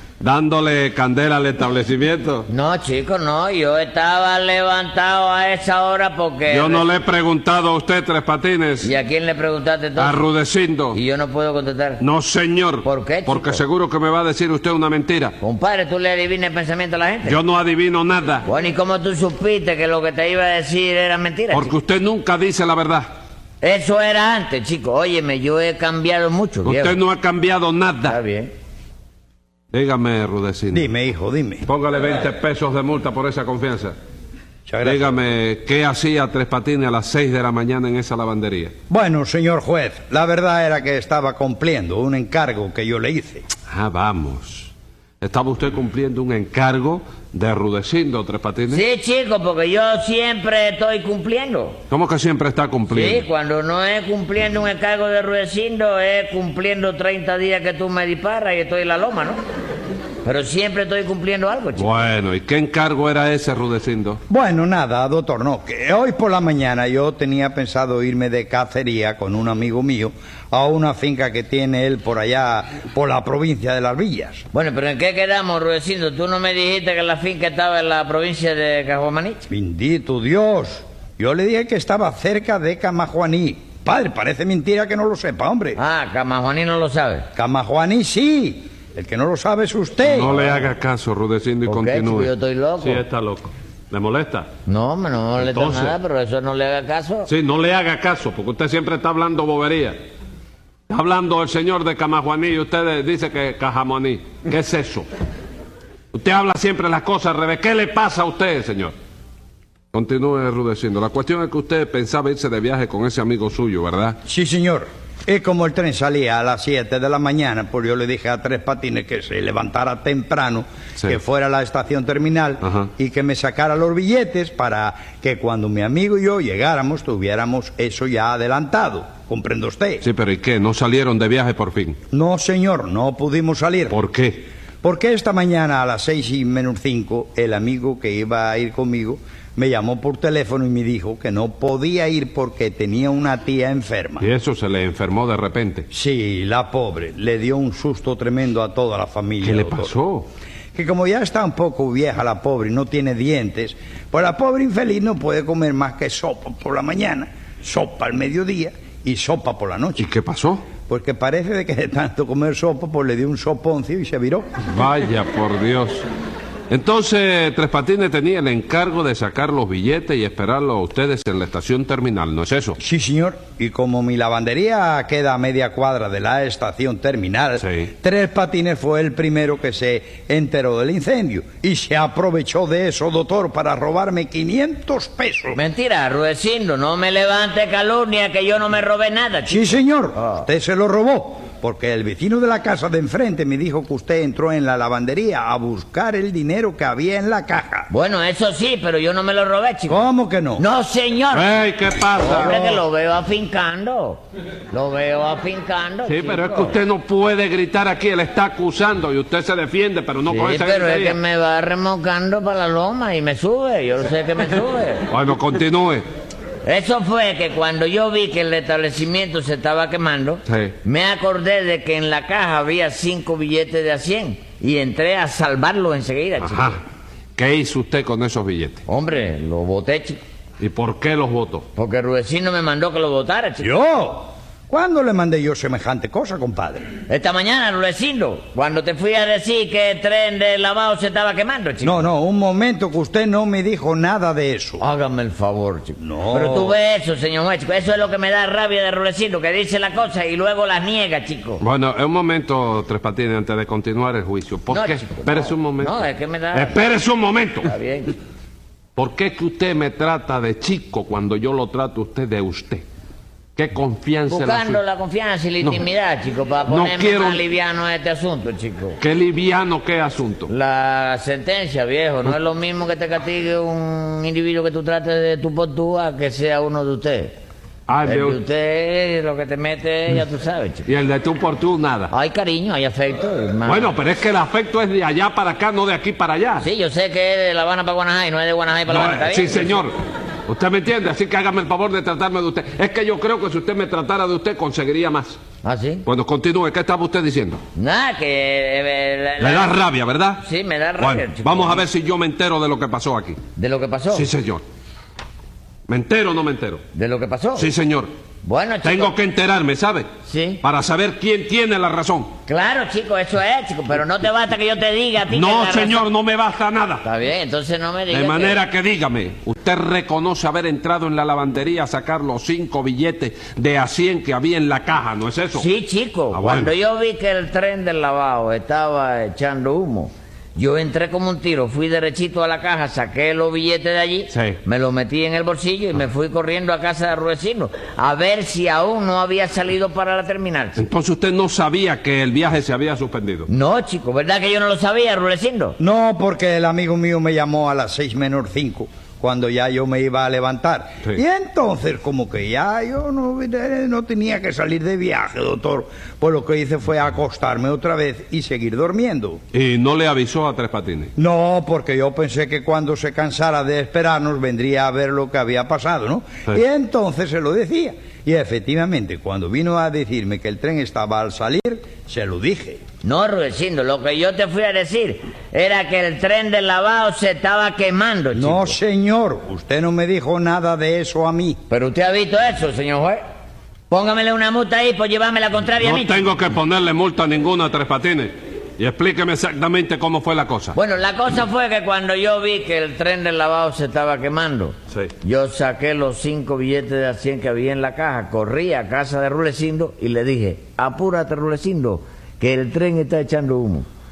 ¿Dándole candela al establecimiento? No, chicos, no. Yo estaba levantado a esa hora porque... Yo no le he preguntado a usted, Tres Patines, ¿Y a quién le preguntaste todo? a Rudecindo. Y yo no puedo contestar. No, señor. ¿Por qué, Porque chico? seguro que me va a decir usted una mentira. Compadre, ¿tú le adivinas el pensamiento a la gente? Yo no adivino nada. Bueno, ¿y cómo tú supiste que lo que te iba a decir era mentira? Porque chico? usted nunca dice la verdad. Eso era antes, chico. Óyeme, yo he cambiado mucho, Usted viejo. no ¿Eh? ha cambiado Está nada. bien. Dígame, Rudecindo. Dime, hijo, dime. Póngale 20 pesos de multa por esa confianza. Muchas gracias. Dígame, ¿qué hacía Tres Patines a las 6 de la mañana en esa lavandería? Bueno, señor juez, la verdad era que estaba cumpliendo un encargo que yo le hice. Ah, vamos. ¿Estaba usted cumpliendo un encargo de Rudecindo, Tres Patines? Sí, chico, porque yo siempre estoy cumpliendo. ¿Cómo que siempre está Sí, cumpliendo? cuando no es cumpliendo un encargo de Rudecindo, es cumpliendo 30 días que tú me disparas y estoy en la loma, ¿no? Pero siempre estoy cumpliendo algo, chico. Bueno, ¿y qué encargo era ese, Rudecindo? Bueno, nada, doctor, no, que hoy por la mañana yo tenía pensado irme de cacería con un amigo mío a una finca que tiene él por allá, por la provincia de Las Villas. Bueno, pero ¿en qué quedamos, Rudecindo? Tú no me dijiste que la finca estaba en la provincia de Cajuamanich. Bendito Dios, yo le dije que estaba cerca de Camajuaní. Padre, parece mentira que no lo sepa, Eh. hombre. Ah, Camajuaní no lo sabe. Camajuaní sí, el que no lo sabe es usted. No le haga caso, Rudecindo, y ¿Por qué, continúe. chico? Yo estoy loco. Sí, está loco. ¿Le molesta? No, hombre, no me molesta Entonces. nada, pero eso no le haga caso. Sí, no le haga caso, porque usted siempre está hablando bobería. Está hablando el señor de Camajuaní y usted dice que Cajamoní. ¿Qué es eso? Usted habla siempre las cosas al revés. ¿Qué le pasa a usted, señor? Continúe rudeciendo. La cuestión es que usted pensaba irse de viaje con ese amigo suyo, ¿verdad? Sí, señor. Y como el tren salía a las 7 de la mañana, pues yo le dije a Tres Patines que se levantara temprano, Sí. que fuera a la estación terminal Ajá. y que me sacara los billetes para que cuando mi amigo y yo llegáramos tuviéramos eso ya adelantado. ¿Comprende usted? Sí, pero ¿y qué? ¿No salieron de viaje por fin? No, señor, no pudimos salir. ¿Por qué? Porque esta mañana a las seis y menos cinco, el amigo que iba a ir conmigo me llamó por teléfono y me dijo que no podía ir porque tenía una tía enferma. Y eso se le enfermó de repente. Sí, la pobre. Le dio un susto tremendo a toda la familia. ¿Qué le doctor. pasó? Que como ya está un poco vieja la pobre y no tiene dientes, pues la pobre infeliz no puede comer más que sopa por la mañana, sopa al mediodía y sopa por la ¿Y noche. qué pasó? Porque parece de que de tanto comer sopa, pues le dio un soponcio y se viró. Vaya, por Dios. Entonces, Tres Patines tenía el encargo de sacar los billetes y esperarlos a ustedes en la estación terminal, ¿no es eso? Sí, señor. Y como mi lavandería queda a media cuadra de la estación terminal, Sí. Tres Patines fue el primero que se enteró del incendio y se aprovechó de eso, doctor, para robarme 500 pesos. Mentira, Rudecindo, no me levante calumnia que yo no me robé nada, chico. Sí, señor. Ah. Usted se lo robó. Porque el vecino de la casa de enfrente me dijo que usted entró en la lavandería a buscar el dinero que había en la caja. Bueno, eso sí, pero yo no me lo robé, chico. ¿Cómo que no? No, señor. ¡Ey, qué pasa! Hombre, que lo veo afincando. Lo veo afincando. Sí, pero es chico. que usted no puede gritar aquí, él está acusando y usted se defiende, pero no con Sí, esa pero es gritería. que me va remolcando para la loma y me sube. Yo sé que me sube. Bueno, continúe. Eso fue que cuando yo vi que el establecimiento se estaba quemando, Sí. me acordé de que en la caja había cinco billetes de a 100 y entré a salvarlos enseguida, chico. Ajá. ¿Qué hizo usted con esos billetes? Hombre, lo boté, chico. ¿Y por qué los votó? Porque Rudecindo me mandó que lo votara, chico. ¿Yo? ¿Cuándo le mandé yo semejante cosa, compadre? Esta mañana, Luecindo, cuando te fui a decir que el tren de lavado se estaba quemando, chico. No, no, un momento que usted no me dijo nada de eso. Hágame el favor, chico. No. Pero tú ves eso, señor juez, chico. Eso es lo que me da rabia de Rulecindo, que dice la cosa y luego las niega, chico. Bueno, eh, un momento, Tres Patines, antes de continuar el juicio. ¿Por No, qué? chico, Espérese no. un momento. No, es que me da- Espérese un momento. Está bien. chico. ¿Por qué es que usted me trata de chico cuando yo lo trato a usted de usted? ¿Qué confianza es la Buscando suya? la confianza y la No. intimidad, chico, para No ponerme quiero- más liviano a este asunto, chico. ¿Qué liviano, qué asunto? La sentencia, viejo, no es lo mismo que te castigue un individuo que tú trates de tu por tú a que sea uno de ustedes. Ay, El de Ah, veo- usted, lo que te mete, ya tú sabes, chico. Y el de tú por tú, nada. Hay cariño, hay afecto. hermano. Bueno, pero es que el afecto es de allá para acá, no de aquí para allá. Sí, yo sé que es de La Habana para Guanajay, no es de Guanajay No, para La Habana. eh, ¿está sí, bien? señor. Usted me entiende, así que hágame el favor de tratarme de usted. Es que yo creo que si usted me tratara de usted, conseguiría más. ¿Ah, sí? Bueno, continúe, ¿qué estaba usted diciendo? Nada, que... eh, eh, la- Le da la- rabia, ¿verdad? Sí, me da rabia, Bueno, chico. vamos a ver si yo me entero de lo que pasó aquí. ¿De lo que pasó? Sí, señor. ¿Me entero o no me entero? ¿De lo que pasó? Sí, señor. Bueno, chico. Tengo que enterarme, ¿sabe? Sí. Para saber quién tiene la razón. Claro, chico, eso es, chico, pero no te basta que yo te diga a ti que No, la señor, no me basta nada. Está bien, entonces no me digas. De que- manera que dígame, ¿usted reconoce haber entrado en la lavandería a sacar los cinco billetes de a 100 que había en la caja, no es eso? Sí, chico. Ah, bueno. Cuando yo vi que el tren del lavado estaba echando humo, yo entré como un tiro, fui derechito a la caja, saqué los billetes de allí, Sí. me los metí en el bolsillo y me fui corriendo a casa de Ruecino a ver si aún no había salido para la terminal. chico. Entonces usted no sabía que el viaje se había suspendido. No, chico, ¿verdad que yo no lo sabía, Rulecino? No, porque el amigo mío me llamó a las seis menos cinco, cuando ya yo me iba a levantar. Sí. Y entonces, como que ya yo no, eh, no tenía que salir de viaje, doctor. Pues lo que hice fue acostarme otra vez y seguir durmiendo. Y no le avisó a Tres Patines. No, porque yo pensé que cuando se cansara de esperarnos vendría a ver lo que había pasado, ¿no? Sí. Y entonces se lo decía. Y efectivamente, cuando vino a decirme que el tren estaba al salir, se lo dije. No, Rulecino, lo que yo te fui a decir era que el tren del lavado se estaba quemando, chico. pues. No, señor, usted no me dijo nada de eso a mí. Pero usted ha visto eso, señor juez. Póngamele una multa ahí por llevarme la contraria a mí. No chico. tengo que ponerle multa ninguna a Tres Patines. Y explíqueme exactamente cómo fue la cosa. Bueno, la cosa fue que cuando yo vi que el tren del lavado se estaba quemando, Sí. yo saqué los cinco billetes de a 100 que había en la caja, corrí a casa de Rulecindo y le dije, apúrate Rulecindo, que el tren está echando humo.